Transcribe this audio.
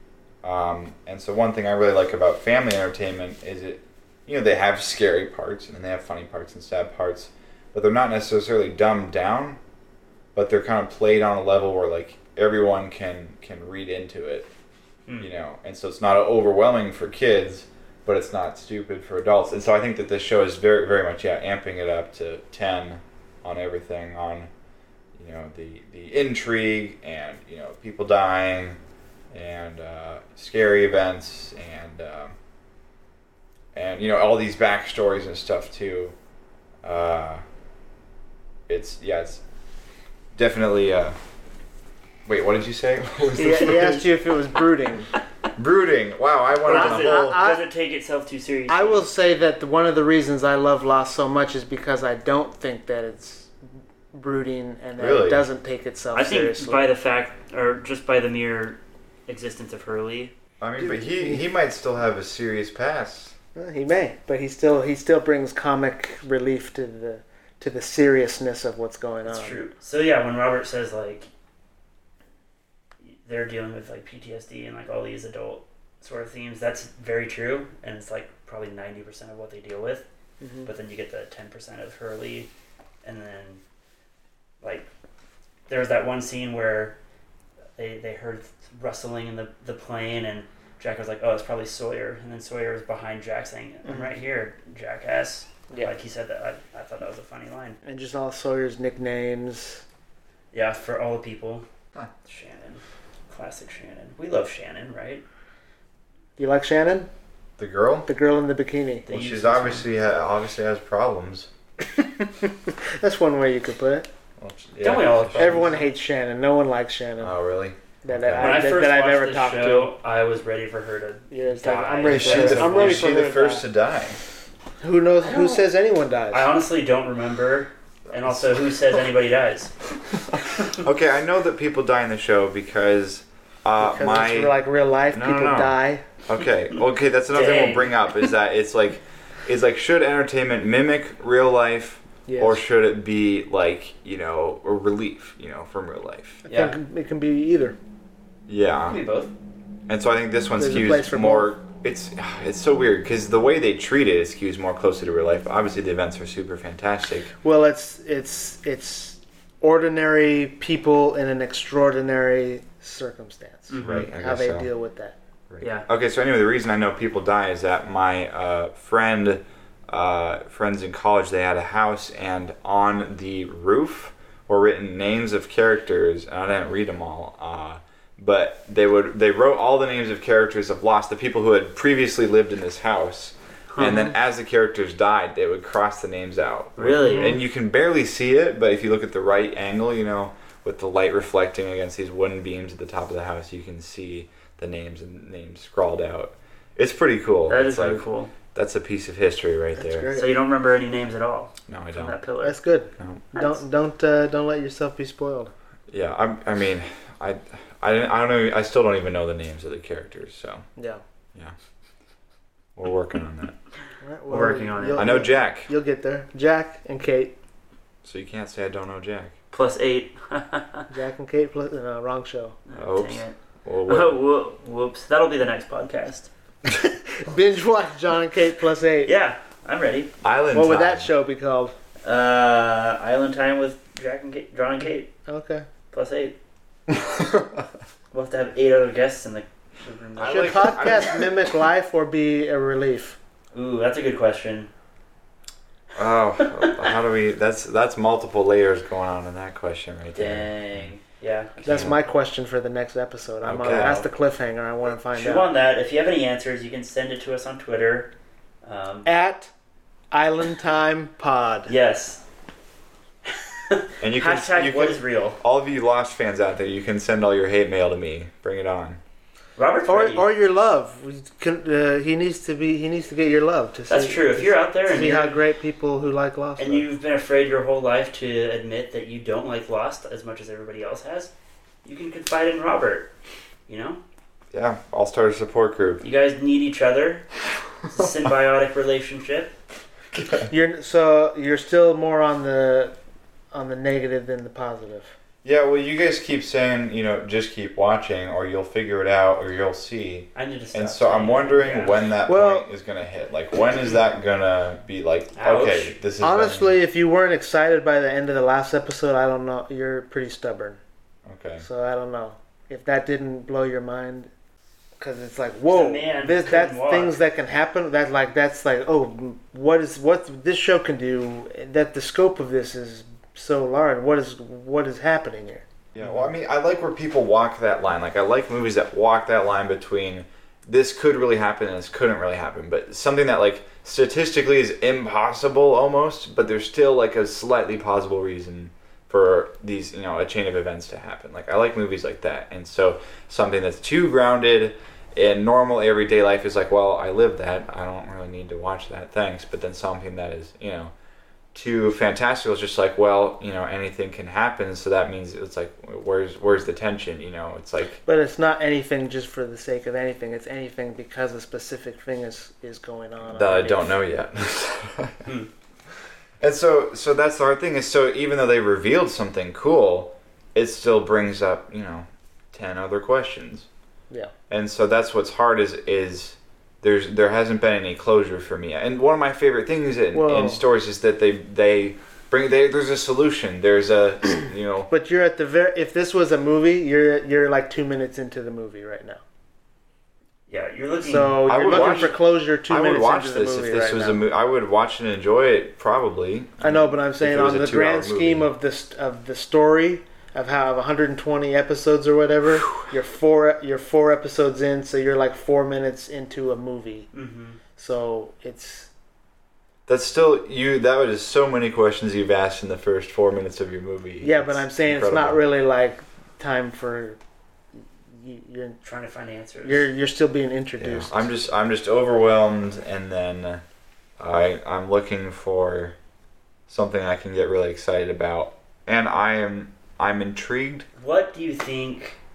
Um, and so one thing I really like about family entertainment is it, you know, they have scary parts and then they have funny parts and sad parts, but they're not necessarily dumbed down, but they're kind of played on a level where like everyone can can read into it Hmm. you know and so it's not overwhelming for kids but it's not stupid for adults and so i think that this show is very very much yeah amping it up to 10 on everything on you know the the intrigue and you know people dying and uh, scary events and um, and you know all these backstories and stuff too uh, it's yeah it's definitely uh, wait what did you say What was the He, he asked you if it was brooding. Brooding. Wow, I wanted Does a it, whole. I- does it take itself too seriously? I will say that the, one of the reasons I love Lost so much is because I don't think that it's brooding and that Really? it doesn't take itself I think seriously. by the fact, or just by the mere existence of Hurley, I mean, but he he might still have a serious past. Well, he may, but he still he still brings comic relief to the to the seriousness of what's going That's on. true. So yeah, when Robert says like they're dealing with like PTSD and like all these adult sort of themes, that's very true, and it's like probably ninety percent of what they deal with. Mhm. But then you get the ten percent of Hurley, and then like there was that one scene where they they heard rustling in the the plane and. Jack was like, "Oh, it's probably Sawyer," and then Sawyer was behind Jack saying, "I'm Mhm. right here, jackass." Yeah. Like he said that, I, I thought that was a funny line. And just all Sawyer's nicknames. Yeah, for all the people. Huh. Shannon. Classic Shannon. We love Shannon, right? You like Shannon, The girl? the girl in the bikini? They Well, use she's this obviously ha- obviously has problems. That's one way you could put it. Well, she- Don't we all have she- Everyone hates Shannon. No one likes Shannon Oh really? that, okay. that, one. When I I, that, first that I've watched ever this talked show, I was ready for her to. to. Yeah, it's like, Die. I'm ready Is she for her. the, I'm ready is she for her the to first die. to die? Who knows? I Who don't- says anyone dies? I honestly don't remember, and also who says anybody dies? Okay, I know that people die in the show because, uh, because my it's like real life, No, no, people no. die. Okay. Okay, that's another thing Dang. we'll bring up is that it's like it's like should entertainment mimic real life Yes. or should it be like, you know, a relief, you know, from real life? I Yeah. think it can be either. Yeah. We both. And so I think this one There's a place for skews more it's it's so weird cuz the way they treat it skews more closely to real life. Obviously the events are super fantastic. Well, it's it's it's ordinary people in an extraordinary circumstance. Mhm. Right. I How guess they so. deal with that. Yeah. Okay, so anyway, the reason I know people die is that my uh, friend, uh, friends in college, they had a house, and on the roof were written names of characters, and I didn't read them all, uh, but they would they wrote all the names of characters of Lost, the people who had previously lived in this house, and then as the characters died, they would cross the names out. Really? And you can barely see it, but if you look at the right angle, you know, with the light reflecting against these wooden beams at the top of the house, you can see the names and names scrawled out. It's pretty cool. That It's is really like- cool. That's a piece of history right That's there. great. So you don't remember any names at all No, I from don't. that pillar. That's good. No. Don't don't uh, don't let yourself be spoiled. Yeah, I'm, I mean, I, I, didn't- I don't know. I still don't even know the names of the characters. So Yeah. we're working on that. All right, We're working on it. you'll- I know Jack, You'll get there. Jack and Kate. so you can't say I don't know Jack. Plus eight. Jack and Kate. Plus, no, wrong show. Oh, Oops. Dang it. Well, we're- Oh, whoa, whoops. That'll be the next podcast. Binge watch John and Kate plus eight. Yeah, I'm ready. Island. What would Time. that show be called? Uh, Island Time with Jack and Kate, John and Kate. Okay. Plus eight. we'll have to have eight other guests in the, the room. I Should like- podcast mimic life or be a relief? Ooh, that's a good question. Oh, how do we? That's that's multiple layers going on in that question right there. Dang. Yeah. That's Yeah. my question for the next episode. I'm on, Okay. that's the cliffhanger. I want to find Chew out. on that. If you have any answers, you can send it to us on Twitter. Um, At Island Time Pod. yes. And you can, Hashtag you what can- is real. all of you Lost fans out there, you can send all your hate mail to me. Bring it on. Robert's Or, ready. or your love. We can- uh, he needs to be. He needs to get your love to That's see- true. If you're out there to and, see how you're, great people who like Lost. and are. you've been afraid your whole life to admit that you don't like Lost as much as everybody else has, you can confide in Robert. You know? Yeah, I'll start a support group. You guys need each other. It's a symbiotic relationship. You're so you're still more on the on the negative than the positive. Yeah, well, you guys keep saying, you know, just keep watching, or you'll figure it out, or you'll see. I need to stop And so I'm saying wondering that. when that Well- point is gonna hit. Like, when is that gonna be? Like, Ouch. okay, this is Honestly, if you weren't excited by the end of the last episode, I don't know. You're pretty stubborn, Okay. so I don't know if that didn't blow your mind. Because it's like, The whoa, man this couldn't that's walk. things that can happen. That like that's like, oh, what is what this show can do? That the scope of this is so large. What is what is happening here? Yeah, well, I mean, I like where people walk that line. Like, I like movies that walk that line between this could really happen and this couldn't really happen, but something that, like, statistically is impossible almost, but there's still, like, a slightly plausible reason for these, you know, a chain of events to happen. Like, I like movies like that. And so, something that's too grounded in normal everyday life is like, well, I live that. I don't really need to watch that. Thanks. But then something that is, you know, to Fantastic was just like, well, you know, anything can happen, so that means it's like, where's where's the tension? You know, it's like But it's not anything just for the sake of anything. It's anything because a specific thing is is going on. that I already. don't know yet. Hmm. and so, so that's the hard thing is so even though they revealed something cool, it still brings up you know ten other questions, Yeah. and so that's what's hard is is there's there hasn't been any closure for me. And one of my favorite things in, Whoa. in stories is that they they bring they, there's a solution. There's a you know But you're at the very. If this was a movie, you're you're like two minutes into the movie right now. Yeah, you're looking. So I you're would looking watch- for closure two I would minutes watch into the this movie if this right was now. a movie. I would watch and enjoy it probably. I know, but I'm saying it was on a the two-hour grand scheme movie. of this of the story of how of 120 episodes or whatever, you're four you're four episodes in, so you're like four minutes into a movie. hmm So it's That's still you. That was so many questions you've asked in the first four minutes of your movie. yeah, but It's I'm saying it's not incredible. really like time for you, you're Trying to find answers. you're you're still being Yeah. introduced. I'm just I'm just overwhelmed, and then I I'm looking for something I can get really excited about, and I am I'm intrigued. What do you think